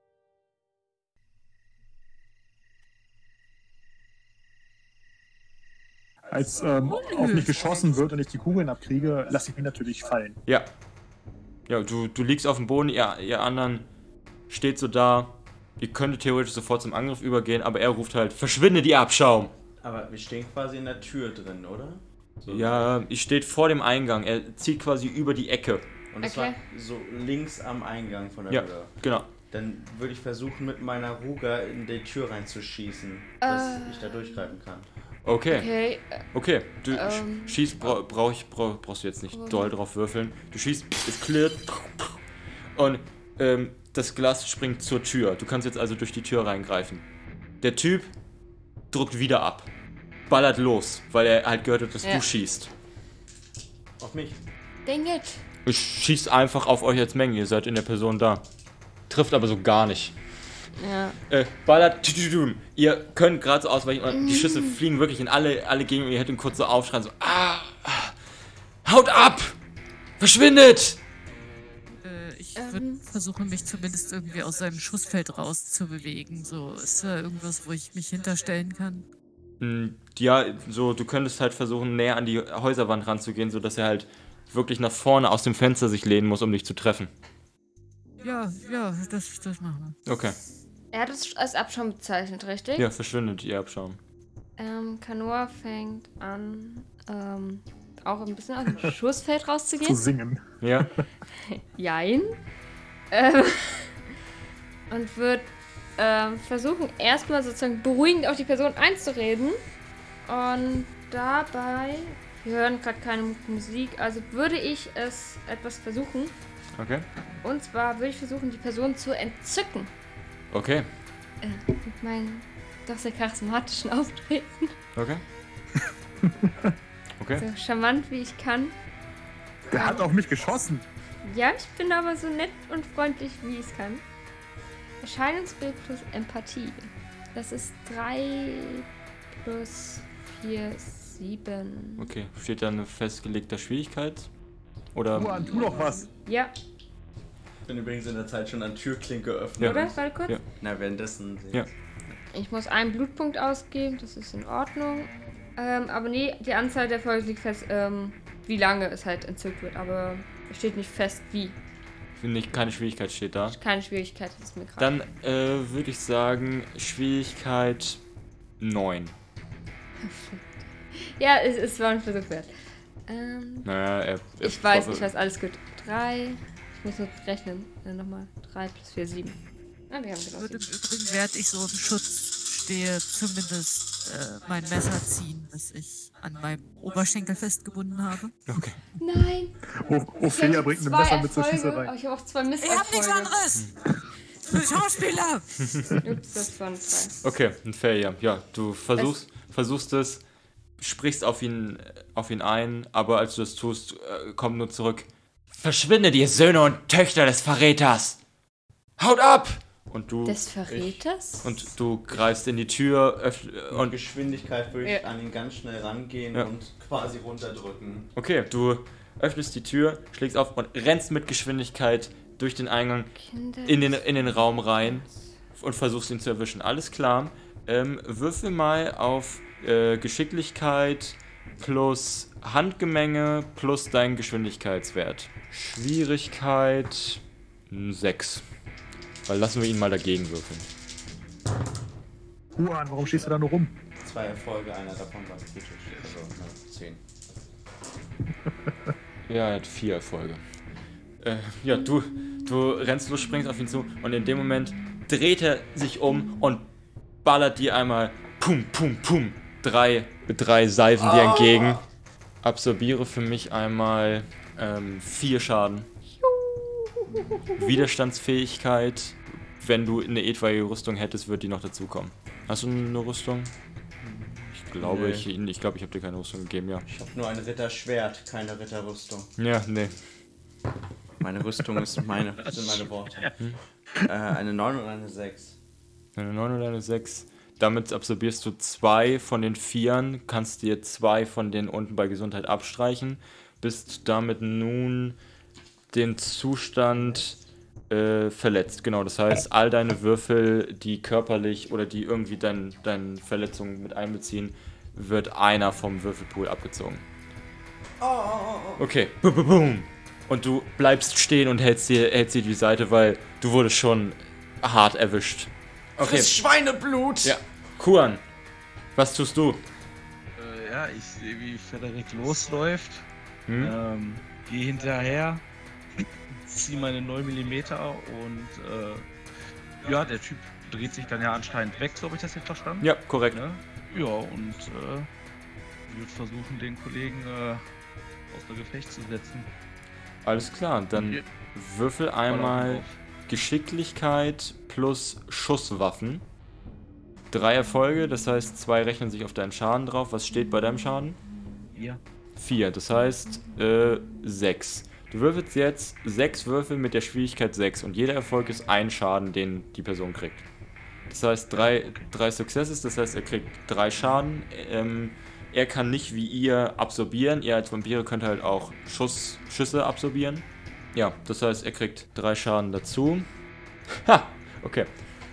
als ähm, auf mich geschossen wird und ich die Kugeln abkriege, lasse ich mich natürlich fallen. Ja. Ja, du, du liegst auf dem Boden, ihr, ihr anderen steht so da. Ihr könntet theoretisch sofort zum Angriff übergehen, aber er ruft halt, verschwinde die Abschaum! Aber wir stehen quasi in der Tür drin, oder? So. Ja, ihr steht vor dem Eingang. Er zieht quasi über die Ecke. Und es Okay. war so links am Eingang von der Ja, Tür. genau. Dann würde ich versuchen, mit meiner Ruger in die Tür reinzuschießen, dass ich da durchgreifen kann. Okay. Okay, äh, Okay, du Ähm. sch- schießt, bra brauch ich, brauch, brauchst du jetzt nicht doll drauf würfeln. Du schießt, es klirrt und ähm, das Glas springt zur Tür. Du kannst jetzt also durch die Tür reingreifen. Der Typ druckt wieder ab. Ballert los, weil er halt gehört hat, dass Ja. du schießt. Auf mich. dang it. Ich schießt einfach auf euch als Menge, ihr seid in der Person da. Trifft aber so gar nicht. Ja. Äh, ballert, ihr könnt gerade so ausweichen und die Schüsse fliegen wirklich in alle, alle Gegenden. Ihr hättet kurz so aufschreien, so, ah, ah, haut ab! Verschwindet! Äh, ich würde Ähm. versuchen, mich zumindest irgendwie aus seinem Schussfeld rauszubewegen. So, ist da irgendwas, wo ich mich hinterstellen kann? Mm, Ja, so, du könntest halt versuchen, näher an die Häuserwand ranzugehen, sodass er halt wirklich nach vorne aus dem Fenster sich lehnen muss, um dich zu treffen. Ja, ja, das, das machen Okay. Er hat es als Abschaum bezeichnet, richtig? Ja, verschwindet, ihr Abschaum. Ähm, Kanoa fängt an, ähm, auch ein bisschen aus dem Schussfeld Zu rauszugehen. singen. Ja? Jein. Ähm, und wird ähm, versuchen, erstmal sozusagen beruhigend auf die Person einzureden. Und dabei, wir hören gerade keine Musik, also würde ich es etwas versuchen. Okay. Und zwar würde ich versuchen, die Person zu entzücken. Okay. Äh, mit meinem doch sehr charismatischen Auftreten. Okay. Okay. So charmant wie ich kann. Der hat auf mich geschossen. Ja, ich bin aber so nett und freundlich, wie ich es kann. Erscheinungsbild plus Empathie. Das ist 3 plus 4, 7. Okay. Steht da eine festgelegte Schwierigkeit? Oder. Juan, tu doch was. Ja, ich bin übrigens in der Zeit schon an Türklinke öffnen. Ja. Oder? Warte kurz. Ja. Na, währenddessen. Ja. Ich muss einen Blutpunkt ausgeben, das ist in Ordnung. Ähm, aber nee, die Anzahl der Folgen liegt fest, ähm, wie lange es halt entzückt wird, aber es steht nicht fest, wie. Finde ich, keine Schwierigkeit steht da. Keine Schwierigkeit, das ist mir gerade. Dann äh, würde ich sagen, Schwierigkeit 9. ja, es, es war ein Versuch wert. Ähm, naja, er, er ich weiß, nicht, was alles gut. 3, muss nur rechnen. Äh, nochmal. Drei plus vier, sieben. Ah, wir haben Ich genau würde im. Übrigen, während ich so im Schutz stehe, zumindest äh, mein Messer ziehen, das ich an meinem Oberschenkel festgebunden habe. Okay. Nein! O Ophelia bringt ein Messer mit zur Schießerei. aber Ich habe auch zwei Ich hab nichts anderes! Ich bin Schauspieler! Ups, das waren zwei. Okay, ein Failure. Ja, du versuchst, versuchst es, sprichst auf ihn, auf ihn ein, aber als du das tust, äh, kommt nur zurück. Verschwindet, ihr Söhne und Töchter des Verräters! Haut ab! Und du, Des Verräters? und du greifst in die Tür öff- Und und Geschwindigkeit würde ich Ja. an ihn ganz schnell rangehen Ja. und quasi runterdrücken. Okay, du öffnest die Tür, schlägst auf und rennst mit Geschwindigkeit durch den Eingang Kinder. in den, in den Raum rein und versuchst ihn zu erwischen. Alles klar. Ähm, würfel mal auf äh, Geschicklichkeit plus Handgemenge plus dein Geschwindigkeitswert. Schwierigkeit 6. Weil lassen wir ihn mal dagegen würfeln. Juan, warum stehst du da nur rum? Zwei Erfolge, einer davon war kritisch. Also, na, zehn. Ja, er hat vier Erfolge. Äh, ja, du, du rennst los, springst auf ihn zu und in dem Moment dreht er sich um und ballert dir einmal pum, pum, pum. Drei, drei Seifen dir entgegen. Absorbiere für mich einmal ähm, vier Schaden. Widerstandsfähigkeit. Wenn du eine etwaige Rüstung hättest, wird die noch dazukommen. Hast du eine Rüstung? Ich glaube, Nee. ich, ich, glaube, ich habe dir keine Rüstung gegeben, ja. Ich habe nur ein Ritterschwert, keine Ritterrüstung. Ja, nee. Meine Rüstung ist meine, sind meine Worte. Äh, eine 9 und eine 6. Eine 9 oder eine 6. Damit absorbierst du zwei von den Vieren, kannst dir zwei von den unten bei Gesundheit abstreichen, bist damit nun den Zustand äh, verletzt. Genau, das heißt, all deine Würfel, die körperlich oder die irgendwie dein, deine Verletzungen mit einbeziehen, wird einer vom Würfelpool abgezogen. Okay. Boom, boom, boom. Und du bleibst stehen und hältst dir, hältst dir die Seite, weil du wurdest schon hart erwischt. Okay. Das Schweineblut! Ja. Kuan, was tust du? Äh, ja, ich sehe, wie Frederik losläuft. Hm? Ähm, gehe hinterher, ziehe meine 9 mm und äh, ja, der Typ dreht sich dann ja anscheinend weg, so habe ich das jetzt verstanden. Ja, korrekt. Ne? Ja, und äh, wird versuchen, den Kollegen äh, außer Gefecht zu setzen. Alles klar, dann Ja. würfel einmal. Geschicklichkeit plus Schusswaffen. Drei Erfolge, das heißt, zwei rechnen sich auf deinen Schaden drauf. Was steht bei deinem Schaden? Ja. Vier, das heißt äh, sechs. Du würfelst jetzt sechs Würfel mit der Schwierigkeit 6 und jeder Erfolg ist ein Schaden, den die Person kriegt. Das heißt, drei, drei Successes, das heißt, er kriegt drei Schaden. Ähm, er kann nicht wie ihr absorbieren. Ihr als Vampire könnt halt auch Schuss, Schüsse absorbieren. Ja, das heißt, er kriegt drei Schaden dazu. Ha! Okay.